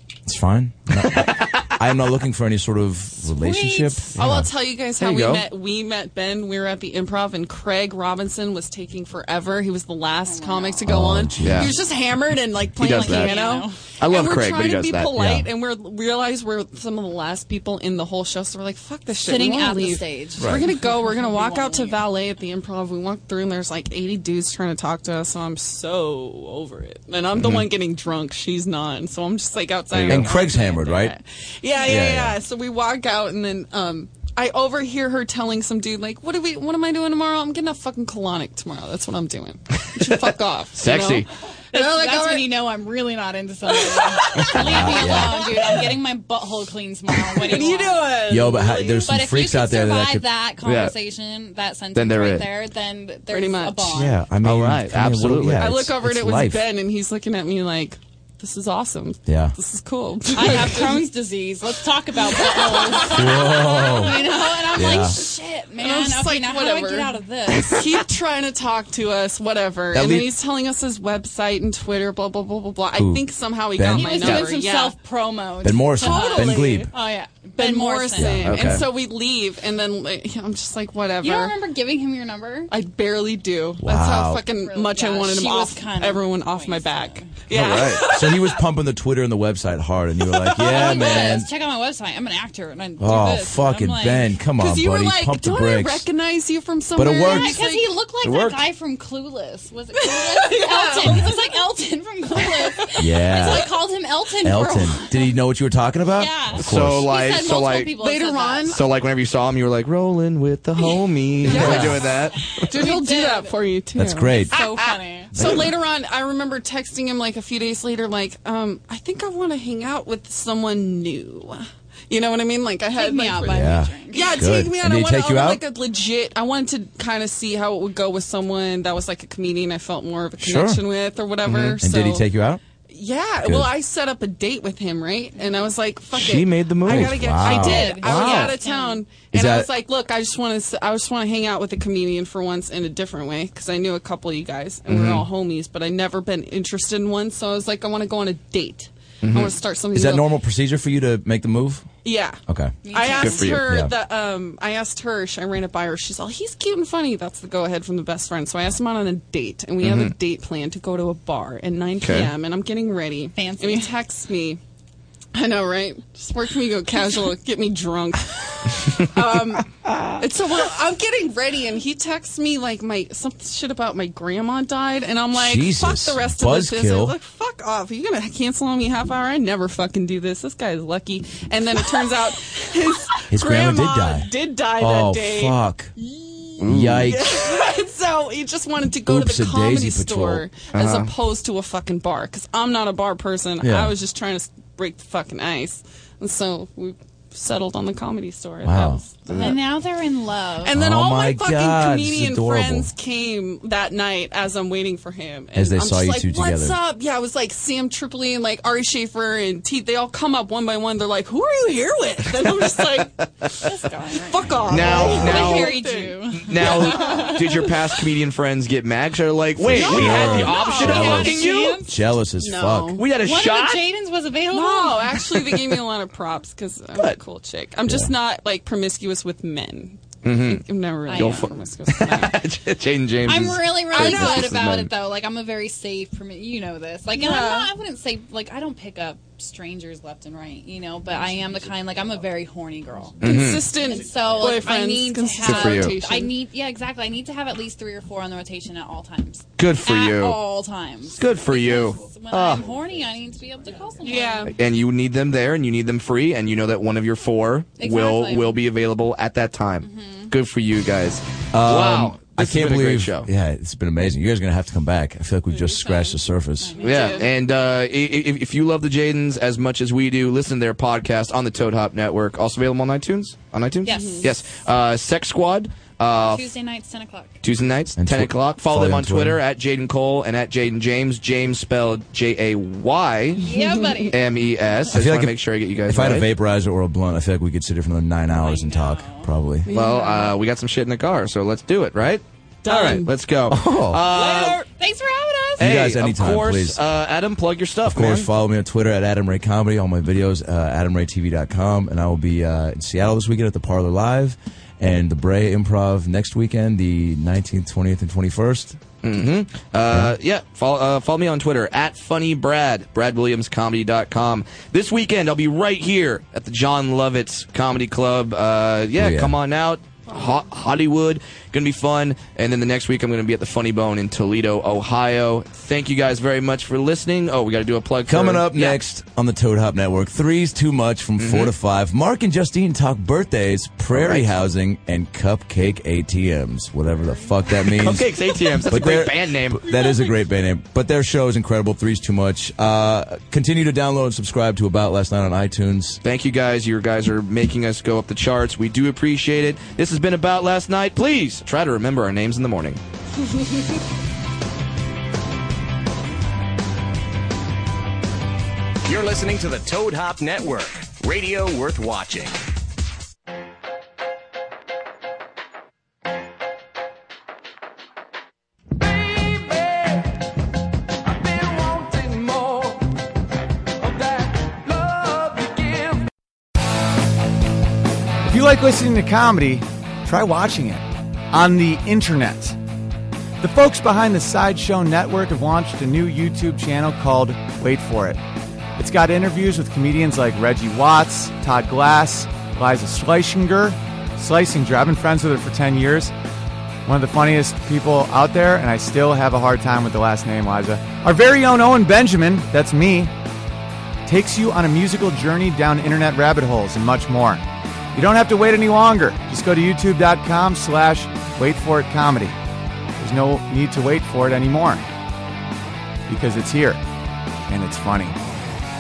It's fine. No, I, I am not looking for any sort of relationship. Oh, Yeah. I'll tell you guys how There you go. we met. We met Ben. We were at the improv, and Craig Robinson was taking forever. He was the last Oh comic to go on. geez. Oh, Yeah. He was just hammered and like He playing does like that. piano. I love and we're Craig, but trying he to does be that. polite, Yeah. and we're realize we're some of the last people in the whole show. So we're like, "Fuck this shit." Sitting we wanna at the leave. stage. We're Right. gonna go. We're gonna walk out to valet at the improv. We walk through, and there's like 80 dudes trying to talk to us. So I'm so over it, and I'm the Mhm. one getting drunk. She's not, and so I'm just like outside. And I'm Craig's hammered, right? yeah, yeah, Yeah, yeah, So we walk out, and then um, I overhear her telling some dude, like, "What do we? What am I doing tomorrow? I'm getting a fucking colonic tomorrow. That's what I'm doing. You should fuck off." You Sexy. know? That's, like, that's all when right. you know I'm really not into something. Leave me alone, dude. I'm getting my butthole clean tomorrow. What do you, doing? Yo, but how, there's some but if freaks you could out there that I survive could. that conversation, that sentence Then they're right it. there, then there's Pretty a much. bond. Yeah, I mean, all right, absolutely. Yeah, I it's- look over and it's it was life. Ben, and he's looking at me like, "This is awesome. Yeah. this is cool. I have Crohn's disease. Let's talk about buttholes. Whoa. You know, and I'm Yeah. like, shit, man. I'm just okay, like, now how do whatever. I get out of this? Just keep trying to talk to us, whatever. At and then lea- he's telling us his website and Twitter, blah blah blah blah blah. I Who? think somehow he Ben? got He my was doing number. some yeah. self-promo. Ben Morrison, Ben Totally. Glebe. Oh yeah, Ben, Ben Morrison. Morrison. Yeah, okay. And so we leave, and then like, I'm just like, whatever. You don't remember giving him your number? I barely do. That's how Wow. fucking much I wanted him she was off, everyone off my back. All Yeah. right. So he was pumping the Twitter and the website hard, and you were like, "Yeah, Look at man." this. Check out my website. I'm an actor and I do Oh, this. fucking I'm like- Ben! Come on, Because you were buddy, like, pump the don't I brakes. recognize you from somewhere? But it worked. Yeah, because he looked like It that worked. guy from Clueless. Was it Clueless? Elton. He looks like Elton from Clueless. Yeah. And so I called him Elton. For a Elton, while. did he know what you were talking about? Yeah. Of course. So like, said so multiple like, people have said Later that. on, so like, whenever you saw him, you were like, rolling with the homies. Yeah. Were they doing that? Dude, he'll do that for you too. That's great. So funny. So later on, I remember texting him like a few days later, like, um, I think I want to hang out with someone new. You know what I mean? Like I had Take me like, out, for- buy me Yeah. a drink. Yeah, Good. take me out. And did I he wanted take you I out? wanted, like a legit. I wanted to kind of see how it would go with someone that was like a comedian. I felt more of a Sure. Mm-hmm. connection with or whatever. And did he take you out? Yeah. Good. Well, I set up a date with him, right? And I was like, "Fuck it." She made the move. I gotta get. Wow. I did. I was Wow. out of town, Is and I that- was like, "Look, I just want to. I just want to hang out with a comedian for once in a different way because I knew a couple of you guys and Mm-hmm. we are all homies, but I never been interested in one. So I was like, I want to go on a date. I want to start something. Mm-hmm. Is that new. normal procedure for you to make the move? Yeah. Okay. I Good asked for you. her Yeah. the um I asked her, she- I ran it by her, she's all he's cute and funny. That's the go ahead from the best friend. So I asked him out on a date and we have a date plan to go to a bar at nine Mm-hmm. Okay. PM and I'm getting ready. Fancy. And he texts me. I know, right? Just where can we go casual? Get me drunk. um, and so well, I'm getting ready, and he texts me like my some shit about my grandma died, and I'm like, fuck Jesus, the rest of this. business. buzzkill. Like, fuck off. Are you gonna cancel on me half hour? I never fucking do this. This guy's lucky. And then it turns out his, His grandma did die. did die oh that day. fuck! Yikes! And so he just wanted to go Oops, to a the comedy daisy store patrol. as Uh-huh. opposed to a fucking bar because I'm not a bar person. Yeah. I was just trying to s- break the fucking ice, and so we settled on the comedy store. And that Wow. was- And now they're in love. and then Oh all my, my fucking God, this is comedian adorable. friends came that night as I'm waiting for him. And As they I'm saw just you like, two What's together." up? Yeah, it was like Sam Tripoli and like Ari Schaefer and Teeth. They all come up one by one. They're like, "Who are you here with?" And I'm just like, This guy, right? "Fuck off." Now, I now, married you. now, did your past comedian friends get mad? 'Cause They're like, wait, For we had sure. the option of Jealous. fucking you. Jealous as No. fuck. We had a One shot. of the Jadens was available. No, actually, they gave me a lot of props because I'm a cool chick. I'm just not like promiscuous with men. Mm-hmm. I'm never really I know. been promiscuous. With men. Jane James. I'm is- really, really know. good This is about mine. it though. Like I'm a very safe permit. You know this. Like, and I'm Yeah. not. I wouldn't say like I don't pick up strangers left and right. You know, but I am the kind. Like I'm a very horny girl. Mm-hmm. Consistent And so like, boyfriends. I need to consistent have. rotation. I need. Yeah, exactly. I need to have at least three or four on the rotation at all times. Good for at you. Ah. All times. Good for you. When I'm horny, I need to be able to call someone. Yeah. and you need them there and you need them free and you know that one of your four will Exactly. Mm-hmm. will be available at that time good for you guys Um, wow Um, I this has can't been a great believe. show Yeah, it's been amazing. You guys are gonna have to come back. I feel like we've just scratched the surface. yeah, and uh, i- i- if, if you love the Jadens as much as we do, listen to their podcast on the Toad Hop Network. Also available on iTunes. On iTunes, Yes. Mhm. yes. Uh, Sex Squad Uh, Tuesday nights, 10 o'clock. Tuesday nights, 10 o'clock. Follow, them on Twitter, at Jaden Cole and at Jaden James. James spelled J A Y Yeah, buddy. M E S. I just want to make sure I get you guys If I had right. a vaporizer or a blunt, I feel like we could sit here for another nine hours and talk. Probably. Well, uh, we got some shit in the car, so let's do it, right? All right, let's go. Uh, Thanks for having us. Oh. You hey, guys anytime, of course, please. Uh, Adam, plug your stuff, Of course, man. follow me on Twitter at Adam Ray Comedy. All my videos, uh, AdamRayTV.com, and I will be uh, in Seattle this weekend at the Parlor Live, and the Bray Improv next weekend, the 19th, 20th, and 21st. Mm-hmm. Uh, yeah, follow, uh, follow me on Twitter at funnybrad, bradwilliamscomedy.com. This weekend, I'll be right here at the John Lovitz Comedy Club. Uh, yeah, Oh, yeah. come on out. Ho- Hollywood, gonna be fun. And then the next week, I'm gonna be at the Funny Bone in Toledo, Ohio. Thank you guys very much for listening. Oh, we gotta do a plug. for- Coming up Yeah. Mm-hmm. next on the Toad Hop Network, three's too much from four to five. Mark and Justine talk birthdays, prairie Alright. housing, and cupcake ATMs. Whatever the fuck that means. Cupcakes ATMs. That's a But great they're- band name. That is a great band name. But their show is incredible. Three's too much. Uh, continue to download and subscribe to About Last Night on iTunes. Thank you guys. You guys are making us go up the charts. We do appreciate it. This has been about last night. Please try to remember our names in the morning. You're listening to the Toad Hop Network, radio worth watching. If you like listening to comedy, try watching it on the internet. The folks behind the Sideshow Network have launched a new YouTube channel called Wait For It. It's got interviews with comedians like Reggie Watts, Todd Glass, Liza Schleichinger. Schleisinger, I've been friends with her for 10 years. One of the funniest people out there, and I still have a hard time with the last name, Liza. Our very own Owen Benjamin, that's me, takes you on a musical journey down internet rabbit holes and much more. You don't have to wait any longer. Just go to youtube.com slash wait for it comedy. There's no need to wait for it anymore because it's here and it's funny.